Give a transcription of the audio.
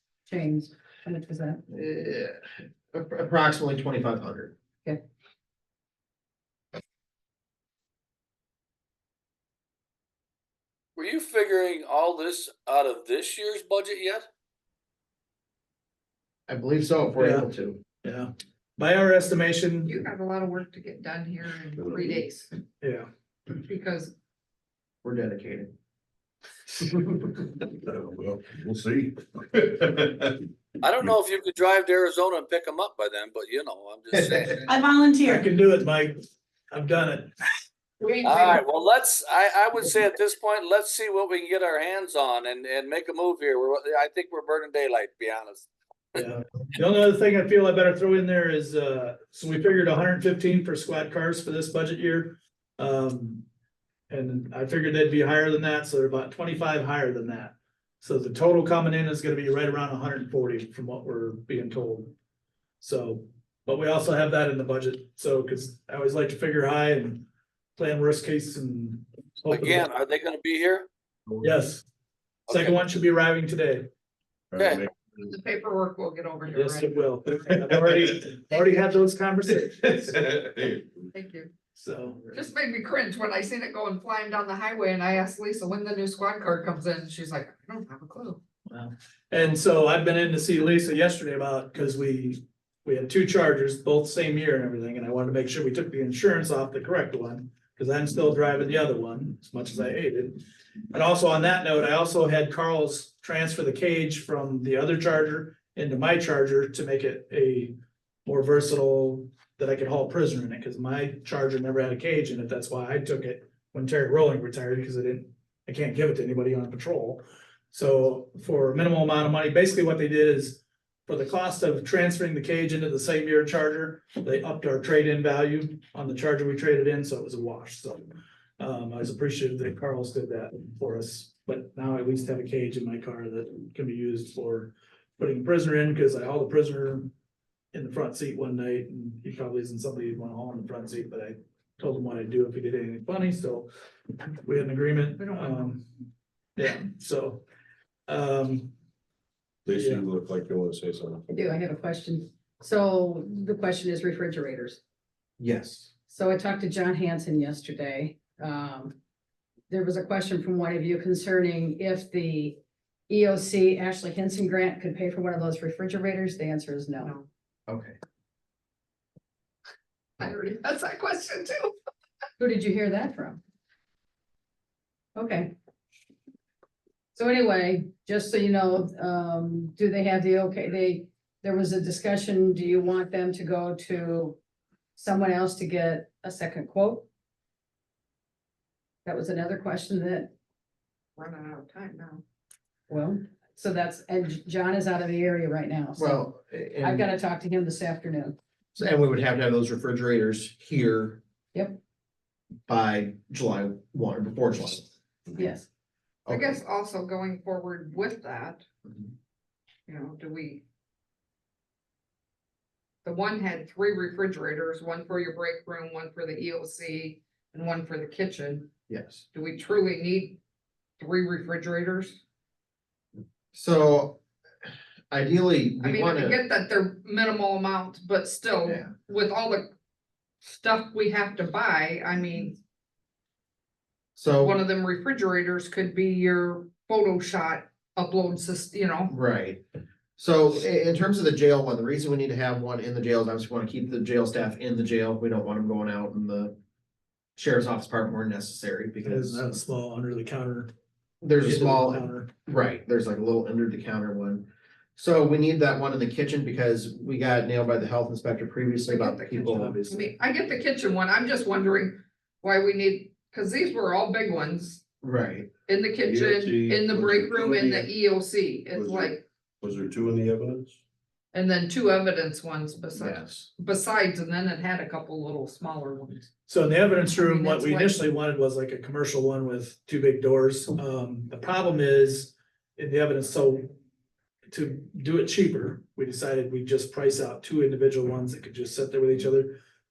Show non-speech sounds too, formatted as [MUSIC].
chains, how much was that? Eh, appro- approximately twenty-five hundred. Were you figuring all this out of this year's budget yet? I believe so, if we're Yeah. able to. Yeah, by our estimation, You have a lot of work to get done here in three days, yeah, because We're [LAUGHS] dedicated. Uh, Well, we'll see. I don't know if you could drive to Arizona and pick them up by then, but you know, I'm [LAUGHS] just saying. I I volunteer. can do it, Mike. I've done it. we, All right, well, let's, I, I would say at this point, let's see what we can get our hands on and, and make a move here. We're, I think we're burning daylight, to be honest. Yeah. The only other thing I feel I better throw in there is, uh, so we figured hundred and fifteen for squad cars for this budget year. Um, and I figured they'd be higher than that, so they're about twenty-five higher than that. So the total coming in is gonna be right around hundred and forty from what we're being told. So, but we also have that in the budget, so, cause I always like to figure high and plan worst case and. hope for the- Again, are they gonna be here? Yes, second Okay. one should be arriving today. Okay. the paperwork will get over here, Yes, right? it will. I've already, already had those conversations. [LAUGHS] Thank you. So, Just made me cringe when I seen it going flying down the highway and I asked Lisa when the new squad car comes in. She's like, I don't have a clue. and so I've been in to see Lisa yesterday about, cause we, we had two chargers, both same year and everything, and I wanted to make sure we took the insurance off the correct one. Cause I'm still driving the other one, as much as I hate it. And also on that note, I also had Carl's transfer the cage from the other charger into my charger to make it a more versatile, that I could haul prisoner in it, cause my charger never had a cage in it, that's why I took it when Terry Rowling retired, because I didn't, I can't give it to anybody on patrol. So for a minimal amount of money, basically what they did is for the cost of transferring the cage into the same year charger, they upped our trade-in value on the charger we traded in, so it was a wash, so. Um, I was appreciative that Carl's did that for us, but now I at least have a cage in my car that can be used for putting a prisoner in, because I hauled a prisoner in the front seat one night, and he probably isn't somebody you'd wanna haul in the front seat, but I told him what I'd do if he did anything funny, so we had an agreement, We don't want um, yeah, so. Um, Lisa, you look like you wanna say something. I do, I have a question. So the question is refrigerators. Yes. So I talked to John Hanson yesterday. Um, there was a question from one of you concerning if the EOC Ashley Henson grant could pay for one of those refrigerators. The answer is no. No. Okay. I already asked that question too. Who did you hear that from? Okay. So anyway, just so you know, um, do they have the okay, they, there was a discussion, do you want them to go to someone else to get a second quote? That was another question that, Running out of time now. well, so that's, and John is out of the area right now, so Well, a- I've and, gotta talk to him this afternoon. and we would have to have those refrigerators here. Yep. By July one, or before July. Yes, I Okay. guess also going forward with that, Mhm. you know, do we? The one had three refrigerators, one for your break room, one for the EOC, and one for the kitchen. Yes. Do we truly need three refrigerators? So ideally, I we mean, I wanna. get that they're minimal amounts, but still, Yeah. with all the stuff we have to buy, I mean, one So, of them refrigerators could be your Photoshop upload system, you know? right. So i- in terms of the jail one, the reason we need to have one in the jail is obviously we wanna keep the jail staff in the jail. We don't want them going out in the. Sheriff's office part where necessary because because that's a small under the counter. there's a under the small counter. Right, there's like a little under the counter one. So we need that one in the kitchen because we got nailed by the health inspector previously We got about the people. kitchen. I obviously. mean, I get the kitchen one, I'm just wondering why we need, cause these were all big ones, Right, in the kitchen, EOC, in the was break it room, in the utility? EOC, it's Was it- like, Was there two in the evidence? and then two evidence ones besides, yes, besides, and then it had a couple little smaller ones. So in the evidence I mean, room, what that's we why- initially wanted was like a commercial one with two big doors. Um, the problem is in the evidence, so to do it cheaper, we decided we'd just price out two individual ones that could just sit there with each other.